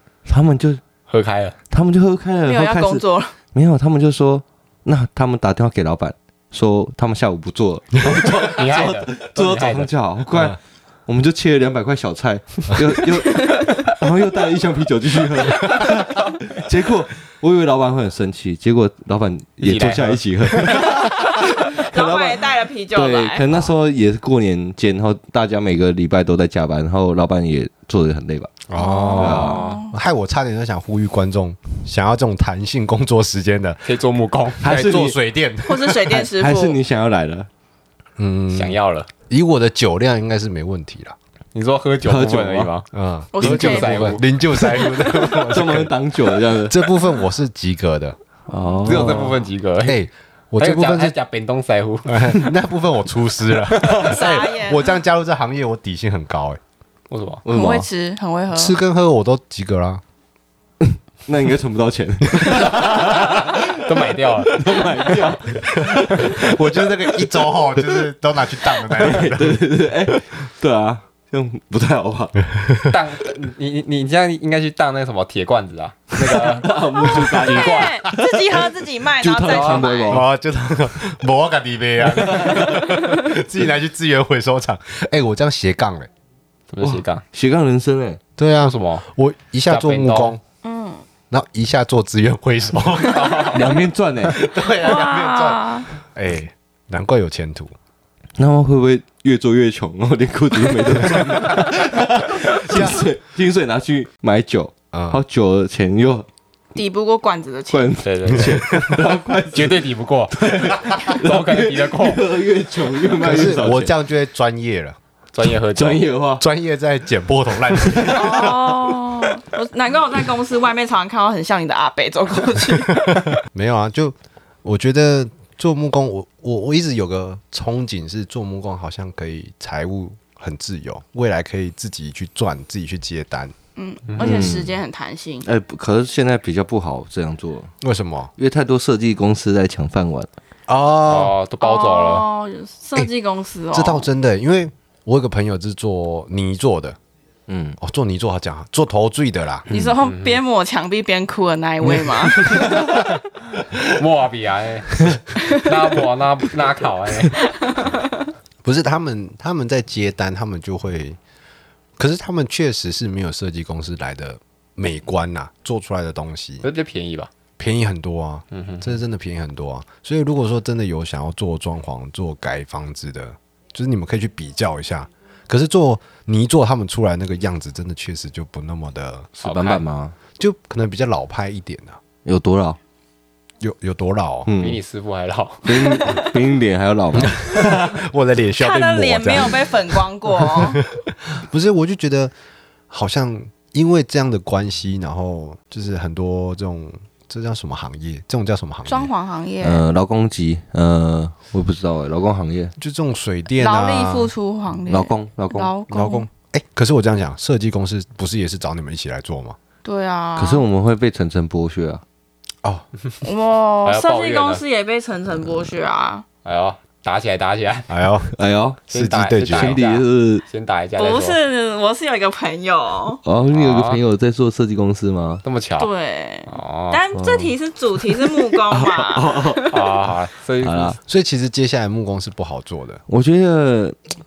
他们就喝开 了，他们就喝开了，没有然要后开工始 作了，没有，他们就说，那他们打电话给老板说他们下午不做 了，你害的，哦做到你害早的上就嗯好，不然我们就切了两百块小菜，又 又然后又带了一箱啤酒继续喝， 结果我以为老板会很生气，结果老板也坐下来一 起喝，可能老老板也板。带了啤酒对，可来，能那时候也是过年间，然后大家每个礼拜都在加班，然后老板也做的很累吧。哦，害我差点就想呼吁观众，想要这种弹性工作时间的，可以做木工，还是来做你水电，或是水电师还是傅，你想要来 了？嗯，想要了。以我的酒量应该是没问题啦。你说喝酒喝部分酒而已吗吗？嗯，我是零九可以三喝五，零九三 五的专门挡酒的这样 子。这部分我是及格的。哦 只有这部分及格而已。哎，我这部分还有是嗯加扁东塞虎， 那部分我出师 了。哎傻眼，我这样加入这行业，我底薪很高哎，为什么？为什很么会？吃，很会喝，吃跟喝我都及格啦。那应该存不到 钱。都买掉了， 都买掉。 我就是那个一周后就是都拿去当的那一种。对啊，这样不太好吧？当你你你这样应该去当那个什么铁罐子啊，那个铝罐，对，自己喝自己 卖，然后再去买。哦，哦，就是摩卡迪 杯啊，自己拿去资源回收厂。哎，我这样斜杠哎。什么斜杠？ 斜杠人生哎，对啊叫，什么？我一下做木下工北，嗯，然后一下做资源回收。两面赚哎。 对啊，两边赚。哇，哎，难怪有前途。 那么会不会越做越穷，然后连裤子都没得穿？ 薪水薪水拿去买酒，啊然后酒的钱又抵不过罐子的钱，灌，对对对，绝对抵不过，怎么可能抵得过？越喝越穷，越卖可越是少我这钱。样就会专业了，专业喝酒， 专业化，专业在捡破桶烂水。哦，我难怪我在公司外面常常看到很像你的阿伯走过去， 没有啊，就我觉得做木工，我我我一直有个憧憬是做木工好像可以财务很自由，未来可以自己去赚，自己去接单。嗯，而且时间很弹性，哎，不可是现在比较不好这样做，为什么？因为太多设计公司在抢饭碗。哦，哦，都包走了，哦，设计公司哦，这倒真的，因为我有个朋友是做泥做的，嗯，哦，做泥做好讲啊，做头坠的啦。你说边抹墙壁边哭的那一位吗？莫阿比啊， 哎那莫那那考哎，不是他们，他们在接单，他们就会，可是他们确实是没有设计公司来的美观呐、做出来的东西这就便宜吧？便宜很多啊，嗯哼，这是真的便宜很多啊。所以如果说真的有想要做装潢、做改房子的，就是你们可以去比较一下。可是做泥做他们出来那个样子，真的确实就不那么的，死板板吗？就可能比较老派一点啊。有多老？有有多老、哦？比嗯，你师傅还老，比你比你脸还要 老吗？我的脸需要他被的抹脸这没有样。被粉光过哦，不是，我就觉得好像因为这样的关系，然后就是很多这种这叫什么行业？这种叫什么行业？装潢行业、呃，劳工级，呃，我也不知道哎，劳工行业，就这种水电劳、啊，力付出行业、劳工，劳工。劳劳工。哎、可是我这样讲，设计公司不是也是找你们一起来做吗？对啊。可是我们会被层层剥削啊，哦，哇，还要设抱计怨公呢司也被层层剥削啊！哎呦，打起来，打起来，哎呦，哎呦，世先纪打对决先打兄一弟架是先打一架再说。不是，我是有一个朋友，哦，你有个朋友在做设计公司吗？这么巧对，啊哦，但嗯这题是主题是木工 哦嘛，好啊好啊，所以好啦，所以其实接下来木工是不好做的。我觉得